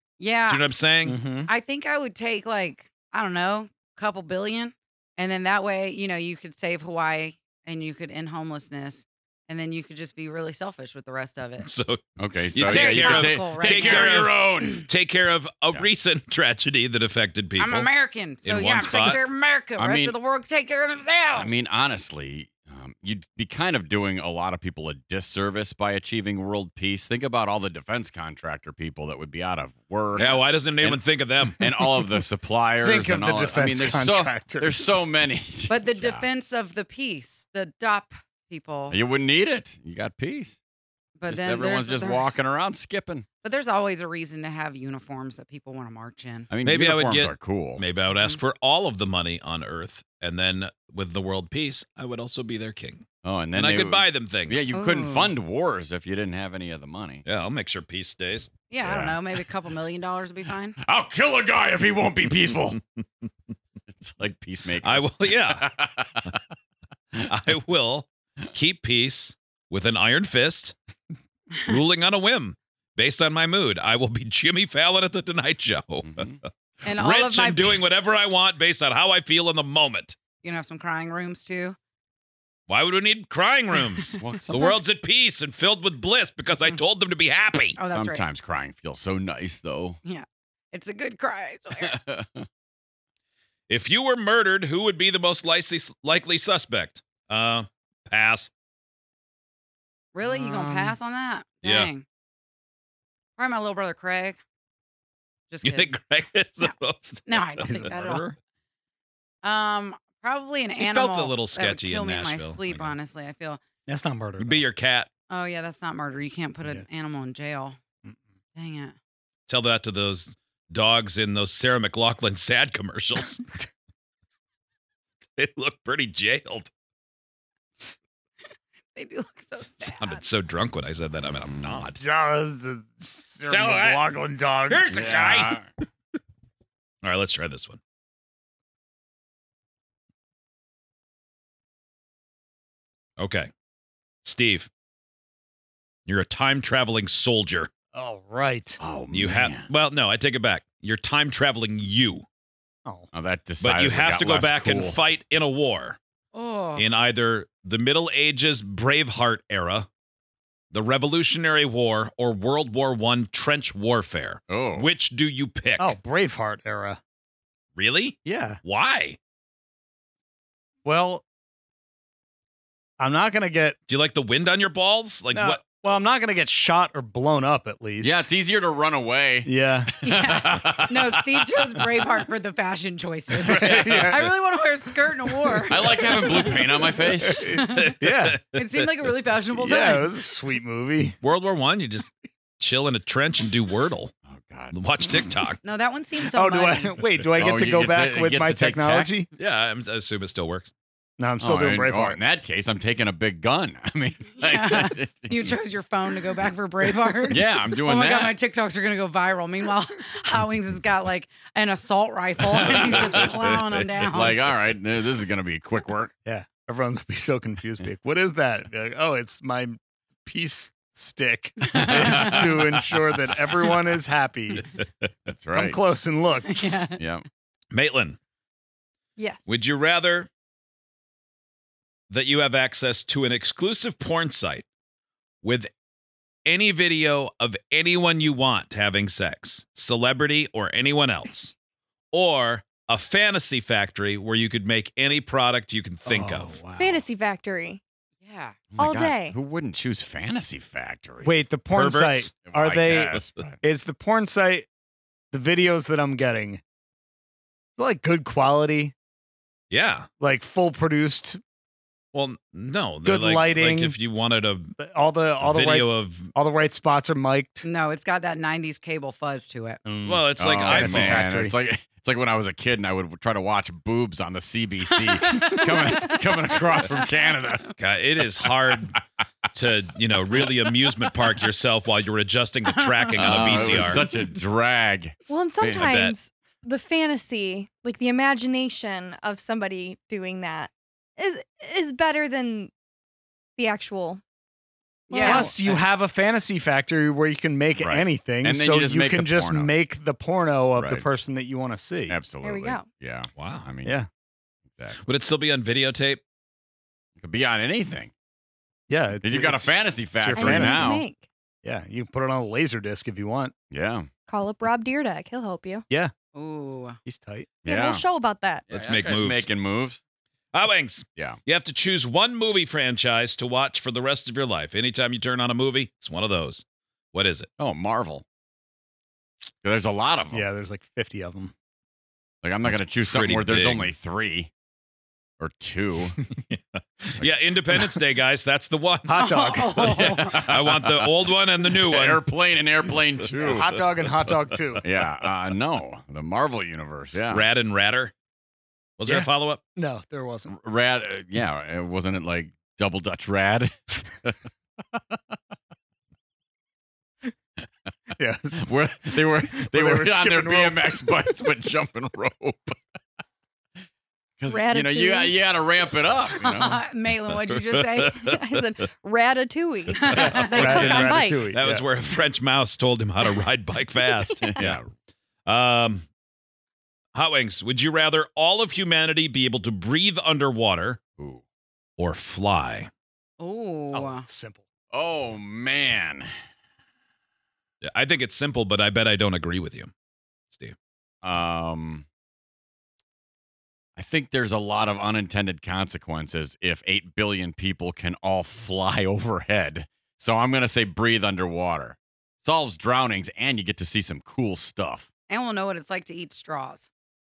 Yeah. Do you know what I'm saying? Mm-hmm. Mhm. I think I would take like, I don't know, a couple billion. And then that way, you know, you could save Hawaii and you could end homelessness. And then you could just be really selfish with the rest of it. So Okay, so You yeah, take you care can of- take, Right. take care of your own. take care of a Yeah. recent tragedy that affected people. I'm American. So in yeah, one I'm spot. taking care of America. The I rest mean- of the world can take care of I themselves. mean, honestly, um, you'd be kind of doing a lot of people a disservice by achieving world peace. Think about all the defense contractor people that would be out of work. yeah, why doesn't anyone think of them? and all of the suppliers. Think of and the all I mean, defense there's So, contractors. there's so many. but the Yeah. defense of the peace, the DOP people. You wouldn't need it. You got peace. but Just then everyone's there's- just there's- walking around skipping. But there's always a reason to have uniforms that people want to march in. I mean, Maybe I would uniforms get- are cool. Maybe I would ask Mm-hmm. for all of the money on Earth, and then with the world peace, I would also be their king, Oh, and and, then I they could would- buy them things. Yeah, you couldn't Ooh. fund wars if you didn't have any of the money. Yeah, I'll make sure peace stays. Yeah, I don't Yeah. know. Maybe a couple million dollars would be fine. I'll kill a guy if he won't be peaceful. it's like peacemaker. I will. Yeah, I will keep peace with an iron fist, ruling on a whim. Based on my mood, I will be Jimmy Fallon at the Tonight Show. Mhm. And all of Rich my and doing whatever I want based on how I feel in the moment. you know, have some crying rooms too. Why would we need crying rooms? Well, the sometimes- world's at peace and filled with bliss because Mm-hmm. I told them to be happy. Oh, that's right. Sometimes crying feels so nice, though. It's a good cry. I swear. If you were murdered, who would be the most likely, likely suspect? Uh, pass. really, you gonna Um, pass on that? yeah. Dang. Probably my little brother Craig. Just You kidding. think Greg is the most? no, I don't think that at all. Murderer? Um, probably an He felt a little animal. that would sketchy kill in me In Nashville, my I sleep, know. honestly, I feel. That's not murder. It'd Be your cat. Oh yeah, that's not murder. You can't put an animal in jail. Mm-mm. Dang it. Tell that to those dogs in those Sarah McLaughlin sad commercials. they look pretty jailed. They do look so sad. Sounded so drunk when I said that. I mean, I'm not. though. Tell her- dog. Here's the guy. All right, let's try this one. Okay. Steve, you're a time traveling soldier. All right. Oh, You have, man. well, no, I take it back. You're time traveling you, Oh, Oh, that but decided you we have got to go less back cool. and fight in a war Oh. in either the Middle Ages Braveheart era, the Revolutionary War, or World War One trench warfare. Oh, Which do you pick? oh, Braveheart era. Really? Yeah. Why? Well, I'm not gonna get Do you like the wind on your balls? Like no, what? Well, I'm not gonna get shot or blown up at least. Yeah, it's e- easier to run away. yeah. Yeah. No, Steve chose Braveheart for the fashion choices. I really want to wear a skirt and a war. I like having blue paint on my face. Yeah. It seemed like a really fashionable yeah, it time. was a sweet movie. World War One, you just chill in a trench and do Wordle, Oh God. watch TikTok. No, that one seems so oh, do muddy. I wait, do I Oh, get to you go get to- back it with gets my to take tack? technology? Yeah, I'm, I assume it still works. No, I'm still Oh, doing and- oh, in Braveheart. that case, I'm taking a big gun. I mean, Yeah. like, You chose your phone to go back for Braveheart. Yeah, I'm doing oh my that. god, my TikToks are gonna go viral. Meanwhile, Howings has got like an assault rifle and he's just plowing them down. like, all right, no, this is gonna be quick work. Everyone's gonna be so confused. Be Like, what is that? Be Like, oh, it's my peace stick. It's to ensure that everyone is happy. That's Come right. close and oh. look. yeah. yeah. Maitland, Yes. would you rather that you have access to an exclusive porn site with any video of anyone you want having sex, celebrity or anyone else, or a fantasy factory where you could make any product you can think Oh, of? wow. Fantasy Factory. Yeah. Oh my All day. Who wouldn't choose Fantasy Factory? Oh, Wait, the porn Perverts? site. Are I they guess, but- is the porn site the videos that I'm getting like good quality, Yeah. like full produced, Well, no. they're Good like, lighting. Like if you wanted a all the all the right video of all the right spots are mic'd. No, it's got that '90s cable fuzz to it. well, it's like oh, iPhone. Fantasy Factory. It's like it's like when I was a kid and I would try to watch boobs on the CBC coming coming across from Canada. God, it is hard to you know really amusement park yourself while you're adjusting the tracking on a Oh, it was VCR. such a drag. Well, and Man, I bet. sometimes the fantasy, like the imagination of somebody doing that, is is better than the actual. Yeah. Plus, you have a fantasy factory where you can make Right. anything, And then so you you, just make the can just porno. make the porno of the Right. person that you want to see. Absolutely. go. Yeah. wow. I mean, Yeah, exactly. Would it still be on videotape? It could be on anything. yeah. it's- you got a it's- fantasy your I factory know what fantasy. you now. make. Yeah, you can put it on a laser disc if you want. Yeah. Call up Rob Deerdeck. He'll help you. Ooh. He's tight. We had a whole show about that. Let's that make guy's moves. Making moves. Ah, wings. Yeah. You have to choose one movie franchise to watch for the rest of your life. Anytime you turn on a movie, it's one of those. What is it? Oh, Marvel. There's a lot of them. Yeah, there's like 50 of them. Like I'm not That's going to choose something pretty where there's big. only three or two. yeah, Independence Day, guys. That's the one. Hot dog. I want the old one and the new one. airplane and airplane two. Hot dog and hot dog too. yeah. Uh, no, the Marvel universe. Yeah. Rat and Ratter. Was there a Yeah. follow up? No, there wasn't. Rad. Uh, yeah. uh, Wasn't it like double Dutch rad? Yeah. where they were they, Where they were were, on their skipping rope. BMX bikes but jumping rope. Because you know you Ratatouille. you got to ramp it up. You know? Maitland, what'd you just say? I said ratatouille. they cook Rat on and bikes. ratatouille. That was Yeah. where a French mouse told him how to ride bike fast. Yeah. Um, Hot Wings, would you rather all of humanity be able to breathe underwater Ooh. or fly? Ooh. Oh, it's simple. Oh man. I think it's simple, but I bet I don't agree with you, Steve. Um. I think there's a lot of unintended consequences if 8 billion people can all fly overhead. So I'm going to say breathe underwater. Solves drownings and you get to see some cool stuff. And we'll know what it's like to eat straws.